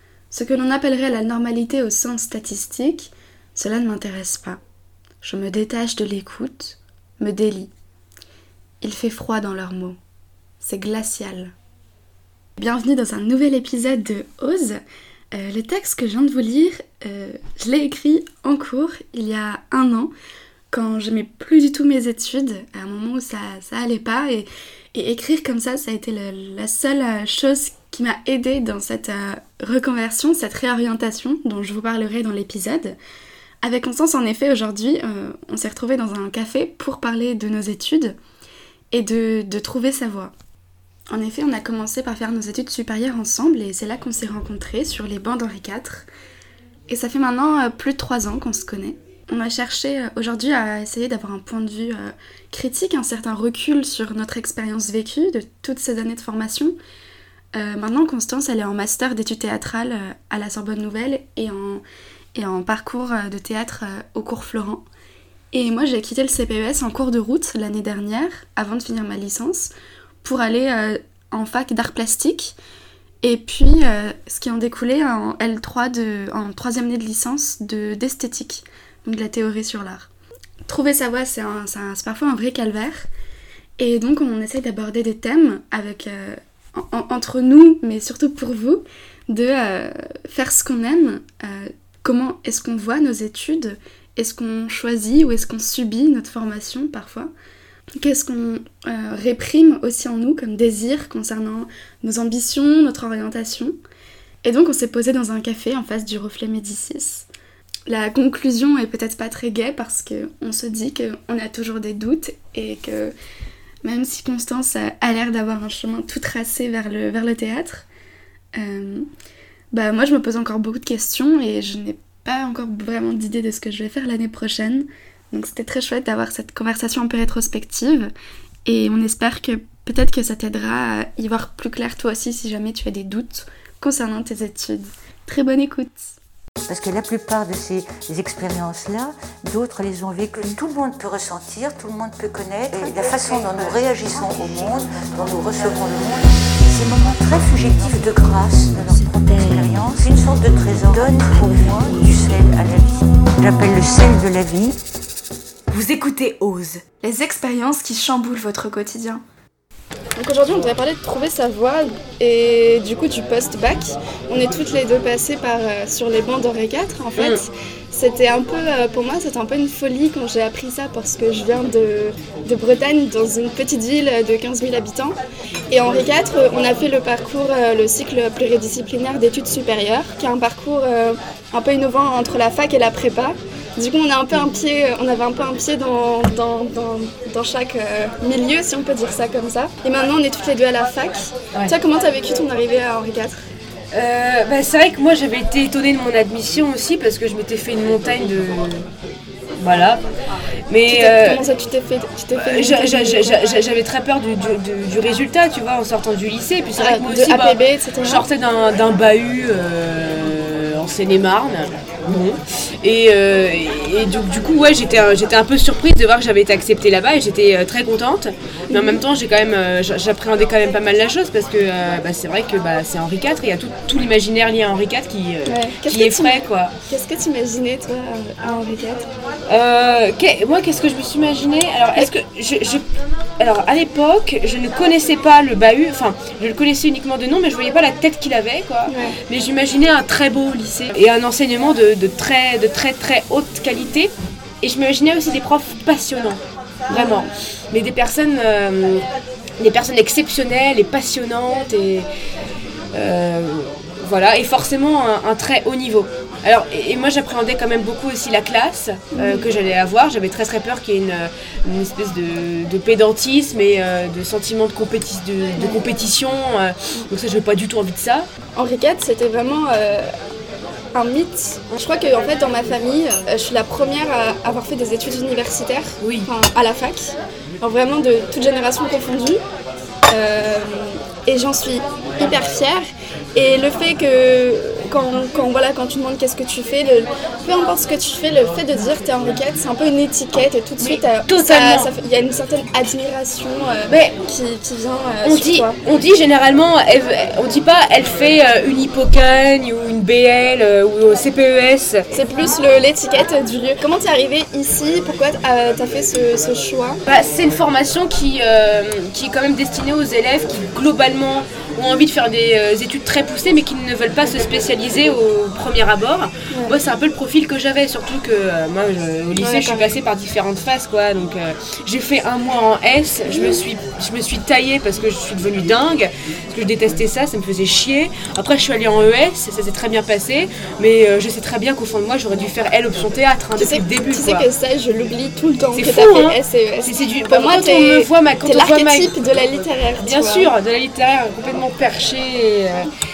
Ce que l'on appellerait la normalité au sens statistique, cela ne m'intéresse pas. Je me détache de l'écoute, me délie. Il fait froid dans leurs mots. C'est glacial. Bienvenue dans un nouvel épisode de Ose. Euh, le texte que je viens de vous lire, euh, je l'ai écrit en cours il y a un an, quand j'aimais plus du tout mes études, à un moment où ça, ça allait pas, et, écrire comme ça, ça a été la seule euh, chose qui m'a aidée dans cette reconversion, cette réorientation dont je vous parlerai dans l'épisode. Avec Constance, en effet, aujourd'hui, on s'est retrouvés dans un café pour parler de nos études et de, trouver sa voie. En effet, on a commencé par faire nos études supérieures ensemble et c'est là qu'on s'est rencontrés sur les bancs d'Henri IV. Et ça fait maintenant euh, plus de trois ans qu'on se connaît. On a cherché euh, aujourd'hui à essayer d'avoir un point de vue euh, critique, un certain recul sur notre expérience vécue de toutes ces années de formation. maintenant, Constance, elle est en master d'études théâtrales à la Sorbonne Nouvelle et en, et en parcours de théâtre au cours Florent. Et moi, j'ai quitté le CPES en cours de route l'année dernière, avant de finir ma licence, pour aller euh, en fac d'art plastique. Et puis, euh, ce qui en découlait en L3, de, en troisième année de licence d'esthétique, donc de la théorie sur l'art. Trouver sa voie, c'est parfois un vrai calvaire. Et donc, on essaye d'aborder des thèmes avec, euh, entre nous, mais surtout pour vous, de faire ce qu'on aime, comment est-ce qu'on voit nos études, est-ce qu'on choisit ou est-ce qu'on subit notre formation parfois? Qu'est-ce qu'on euh, réprime aussi en nous comme désir concernant nos ambitions, notre orientation? Et donc on s'est posé dans un café en face du reflet Médicis. La conclusion est peut-être pas très gaie parce qu'on se dit qu'on a toujours des doutes et que même si Constance a l'air d'avoir un chemin tout tracé vers le, vers le théâtre, euh, bah moi je me pose encore beaucoup de questions et je n'ai pas encore vraiment d'idée de ce que je vais faire l'année prochaine. Donc c'était très chouette d'avoir cette conversation un peu rétrospective et on espère que peut-être que ça t'aidera à y voir plus clair toi aussi si jamais tu as des doutes concernant tes études. Très bonne écoute. Parce que la plupart de ces expériences-là, d'autres les ont vécues. Tout le monde peut ressentir, tout le monde peut connaître. La façon dont nous réagissons au monde, dont nous recevons le monde, ces moments très fugitifs de grâce de notre propre expérience, une sorte de trésor, donne pour moi du sel à la vie. J'appelle le sel de la vie vous écoutez Ose, les expériences qui chamboulent votre quotidien. Donc aujourd'hui, on devrait parler de trouver sa voie et du coup du post-bac. On est toutes les deux passées par, euh, sur les bancs d'Henri IV en fait. C'était un peu, euh, pour moi, c'était un peu une folie quand j'ai appris ça parce que je viens de, de, Bretagne, dans une petite ville de 15 000 habitants. Et Henri IV, on a fait le parcours, euh, le cycle pluridisciplinaire d'études supérieures, qui est un parcours un peu innovant entre la fac et la prépa. Du coup, on, a un peu un pied, on avait un peu un pied dans, dans, dans, chaque euh, milieu, si on peut dire ça comme ça. Et maintenant, on est toutes les deux à la fac. Toi, comment t'as vécu ton arrivée à Henri IV euh, bah, C'est vrai que moi, j'avais été étonnée de mon admission aussi parce que je m'étais fait une montagne de. Voilà. Mais euh, comment ça tu t'es fait, J'avais très peur du, du, résultat, tu vois, en sortant du lycée. Puis c'est vrai ah, que moi aussi, APB, bah, je sortais d'un bahut en Seine-et-Marne. Euh, et, donc, du coup, ouais, j'étais, j'étais un peu surprise de voir que j'avais été acceptée là-bas et j'étais euh, très contente. Mais en même temps, j'ai quand même, euh, j'appréhendais quand même pas mal la chose parce que bah, c'est vrai que bah, c'est Henri IV et il y a tout, tout l'imaginaire lié à Henri IV qui, qui est frais. Quoi. Qu'est-ce que tu imaginais, toi, à Henri IV Moi, qu'est-ce que je me suis imaginé Alors, est-ce que je, alors à l'époque, je ne connaissais pas le bahut, enfin, je le connaissais uniquement de nom, mais je voyais pas la tête qu'il avait, quoi. Mais j'imaginais un très beau lycée et un enseignement de de, très, de très très haute qualité. Et je m'imaginais aussi des profs passionnants, vraiment. Mais des personnes, euh, des personnes exceptionnelles et passionnantes et euh, voilà, et forcément un, très haut niveau. Alors, et, moi j'appréhendais quand même beaucoup aussi la classe euh, que j'allais avoir. J'avais très très peur qu'il y ait une, espèce de, pédantisme et de sentiment de, de, compétition. donc ça, j'avais pas du tout envie de ça. Henri IV, c'était vraiment un mythe. Je crois que en fait dans ma famille, euh, je suis la première à avoir fait des études universitaires, oui. à la fac, vraiment de toute génération confondue. Euh, et j'en suis hyper fière. Et le fait que quand, quand, voilà, quand tu demandes qu'est-ce que tu fais, le, peu importe ce que tu fais, le fait de dire que tu es Henri IV, c'est un peu une étiquette et tout de suite, euh, il y a une certaine admiration euh, Mais qui, qui vient euh, on sur dit, toi. on dit généralement, elle- on dit pas elle fait euh, une hippocagne ou une BL ou CPES. C'est plus l'étiquette du lieu. Comment t'es arrivé ici? Pourquoi t'as fait ce, ce choix? Bah, c'est une formation qui, qui est quand même destinée aux élèves qui globalement ont envie de faire des euh, études très poussées mais qui ne veulent pas se spécialiser au premier abord. Moi c'est un peu le profil que j'avais, surtout que euh, moi je- au lycée Ouais, je suis passée par différentes phases quoi. Donc euh, j'ai fait un mois en S, je me suis, je me suis taillée parce que je suis devenue dingue, parce que je détestais ça, ça me faisait chier. Après je suis allée en ES, ça s'est très bien passé, mais euh, je sais très bien qu'au fond de moi j'aurais dû faire L option théâtre hein, Tu depuis sais, le début. tu sais que ça, je l'oublie tout le temps. C'est fou, hein. fait S et ES. C'est- du- bah, moi, quand on me voit ma- quand on voit ma- l'archétype de la littéraire. Bien sûr, de la littéraire complètement perchée. et, euh,